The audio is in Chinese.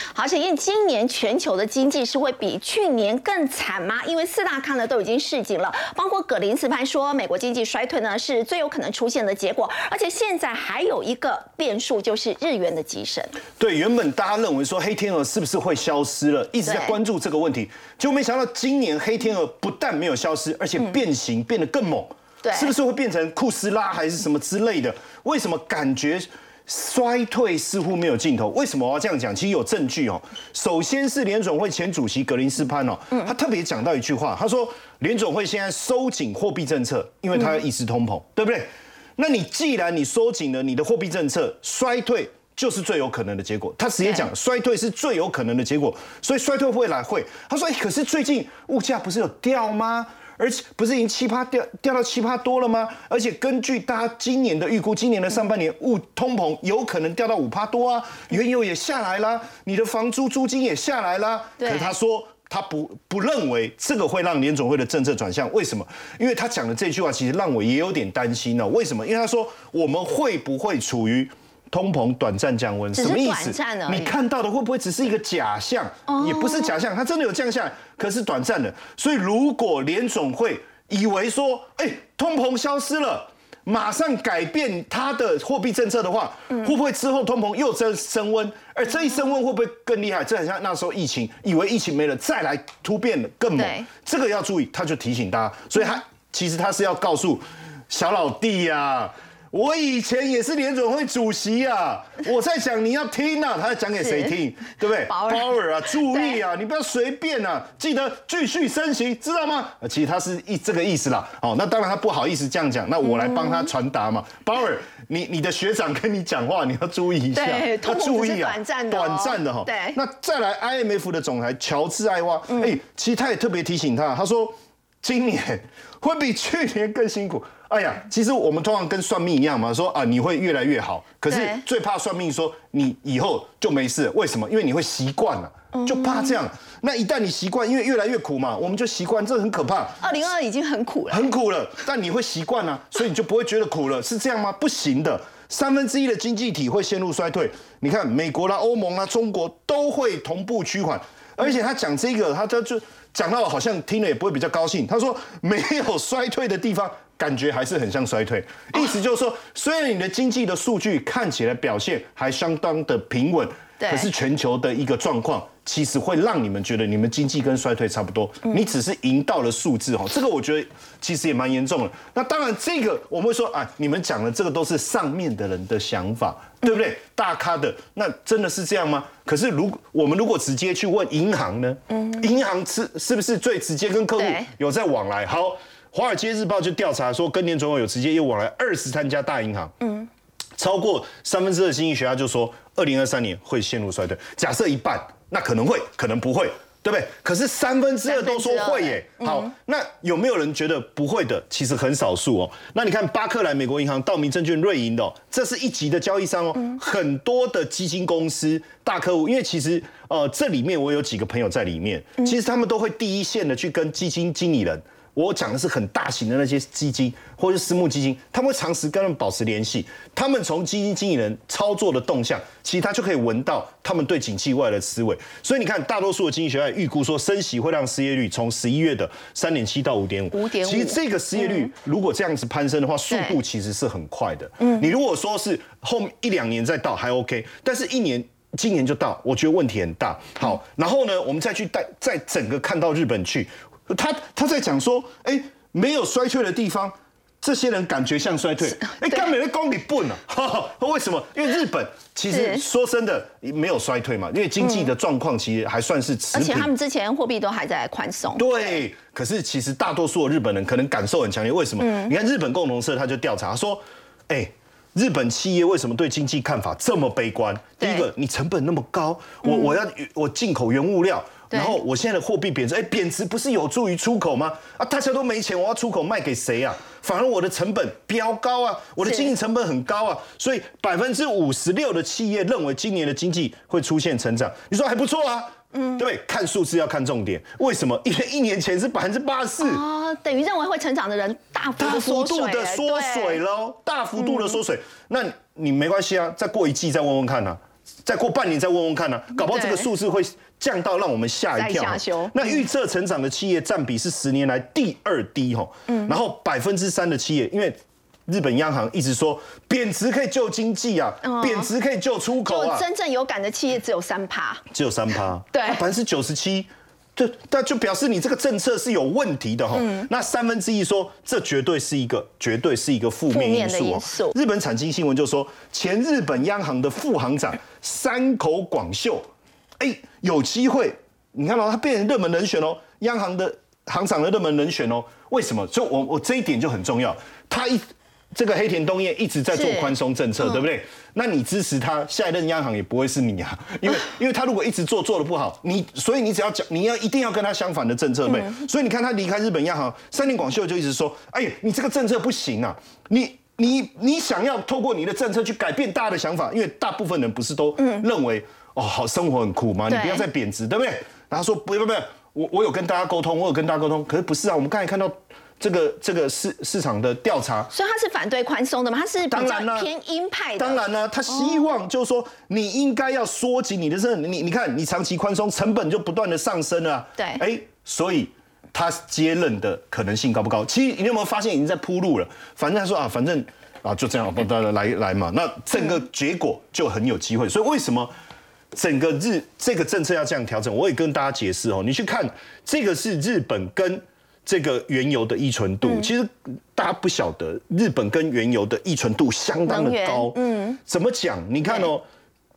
好，沈燕，今年全球的经济是会比去年更惨吗？因为四大咖呢都已经示警了，包括葛林斯潘说美国经济衰退呢是最有可能出现的结果，而且现在还有一个变数就是日元的急升。对，原本大家认为说黑天鹅是不是会消失了，一直在关注这个问题，结果没想到今年黑天鹅不但没有消失，而且变形变得更猛。对，是不是会变成库斯拉还是什么之类的？为什么感觉？衰退似乎没有尽头，为什么我要这样讲？其实有证据哦。首先是联总会前主席格林斯潘哦，他特别讲到一句话，他说联总会现在收紧货币政策，因为他要抑制通膨，对不对？那你既然你收紧了你的货币政策，衰退就是最有可能的结果。他直接讲衰退是最有可能的结果，所以衰退会来会。他说，可是最近物价不是有掉吗？而且不是已经七趴掉掉到七趴多了吗？而且根据大家今年的预估，今年的上半年物通膨有可能掉到五趴多啊，原油也下来啦，你的房租租金也下来啦。可是他说他不不认为这个会让联总会的政策转向，为什么？因为他讲的这句话其实让我也有点担心呢。为什么？因为他说我们会不会处于？通膨短暂降温，什么意思？你看到的会不会只是一个假象？也不是假象，它真的有降下来，可是短暂的。所以如果联总会以为说，哎，通膨消失了，马上改变它的货币政策的话，会不会之后通膨又增升温？而这一升温会不会更厉害？这很像那时候疫情，以为疫情没了，再来突变的更猛。这个要注意，他就提醒大家。所以他其实他是要告诉小老弟呀。我以前也是联准会主席啊，我在想你要听啊，他在讲给谁听，对不对？鲍尔啊，注意啊，你不要随便啊，记得继续升息，知道吗？其实他是一这个意思啦。哦，那当然他不好意思这样讲，那我来帮他传达嘛。鲍尔，你你的学长跟你讲话，你要注意一下，要注意啊，短暂的，短暂的哈。对。那再来，IMF 的总裁乔治艾娃，哎，其实他也特别提醒他，他说今年会比去年更辛苦。哎呀，其实我们通常跟算命一样嘛，说啊你会越来越好，可是最怕算命说你以后就没事，为什么？因为你会习惯了，就怕这样。那一旦你习惯，因为越来越苦嘛，我们就习惯，这很可怕。二零二已经很苦了，很苦了，但你会习惯啊，所以你就不会觉得苦了，是这样吗？不行的，三分之一的经济体会陷入衰退。你看美国啦、欧盟啦、中国都会同步趋缓，而且他讲这个，他他就讲到好像听了也不会比较高兴。他说没有衰退的地方。感觉还是很像衰退，意思就是说，虽然你的经济的数据看起来表现还相当的平稳，可是全球的一个状况其实会让你们觉得你们经济跟衰退差不多，你只是赢到了数字哈，这个我觉得其实也蛮严重的。那当然，这个我们会说啊，你们讲的这个都是上面的人的想法，对不对？大咖的那真的是这样吗？可是如我们如果直接去问银行呢？嗯，银行是是不是最直接跟客户有在往来？好。华尔街日报就调查说，跟年总有有直接业务往来二十三家大银行，嗯，超过三分之二的经济学家就说，二零二三年会陷入衰退。假设一半，那可能会，可能不会，对不对？可是三分之二都说会耶。好，那有没有人觉得不会的？其实很少数哦。那你看巴克莱美国银行、道明证券、瑞银的，这是一级的交易商哦。很多的基金公司大客户，因为其实呃这里面我有几个朋友在里面，其实他们都会第一线的去跟基金经理人。我讲的是很大型的那些基金或者是私募基金，他们会长时跟他们保持联系，他们从基金经理人操作的动向，其实他就可以闻到他们对景气未来的思维。所以你看，大多数的经济学家预估说，升息会让失业率从十一月的三点七到五点五。五点五。其实这个失业率如果这样子攀升的话，速度其实是很快的。嗯。你如果说是后一两年再到还 OK，但是一年。今年就到，我觉得问题很大。好，然后呢，我们再去带，再整个看到日本去，他他在讲说，哎，没有衰退的地方，这些人感觉像衰退。哎，根本的公里笨啊！为什么？因为日本其实说真的没有衰退嘛，因为经济的状况其实还算是持平。而且他们之前货币都还在宽松。对，可是其实大多数的日本人可能感受很强烈。为什么？你看日本共同社他就调查说，哎。日本企业为什么对经济看法这么悲观？第一个，你成本那么高，我我要我进口原物料，然后我现在的货币贬值，哎，贬值不是有助于出口吗？啊，大家都没钱，我要出口卖给谁啊？反而我的成本飙高啊，我的经营成本很高啊，所以百分之五十六的企业认为今年的经济会出现成长，你说还不错啊？嗯，对，看数字要看重点。为什么？因为一年前是百分之八十四啊，等于认为会成长的人大幅度的缩水喽，大幅度的缩水。那你没关系啊，再过一季再问问看呐，再过半年再问问看呐，搞不好这个数字会降到让我们吓一跳。那预测成长的企业占比是十年来第二低哈，嗯，然后百分之三的企业，因为。日本央行一直说贬值可以救经济啊，贬值可以救出口啊。真正有感的企业只有三趴，只有三趴。对，百分之九十七，就那就表示你这个政策是有问题的哈。那三分之一说这绝对是一个，绝对是一个负面因素。日本产经新闻就说，前日本央行的副行长山口广秀，哎，有机会，你看到他变成热门人选哦，央行的行长的热门人选哦。为什么？就我我这一点就很重要，他一。这个黑田东彦一直在做宽松政策，对不对？那你支持他，下一任央行也不会是你啊，因为因为他如果一直做做的不好，你所以你只要讲，你要一定要跟他相反的政策对？所以你看他离开日本央行，三菱广秀就一直说，哎，你这个政策不行啊，你你你想要透过你的政策去改变大家的想法，因为大部分人不是都认为哦，好生活很苦嘛？你不要再贬值，对不对？然后说不不不，我我有跟大家沟通，我有跟大家沟通，可是不是啊，我们刚才看到。这个这个市市场的调查，所以他是反对宽松的嘛？他是比较偏鹰派的。当然呢，他希望就是说，你应该要缩紧你的政，你你看，你长期宽松，成本就不断的上升了。对，哎，所以他接任的可能性高不高？其实你有没有发现已经在铺路了？反正他说啊，反正啊就这样，来来嘛，那整个结果就很有机会。所以为什么整个日这个政策要这样调整？我也跟大家解释哦，你去看这个是日本跟。这个原油的依存度，其实大家不晓得，日本跟原油的依存度相当的高。嗯，怎么讲？你看哦，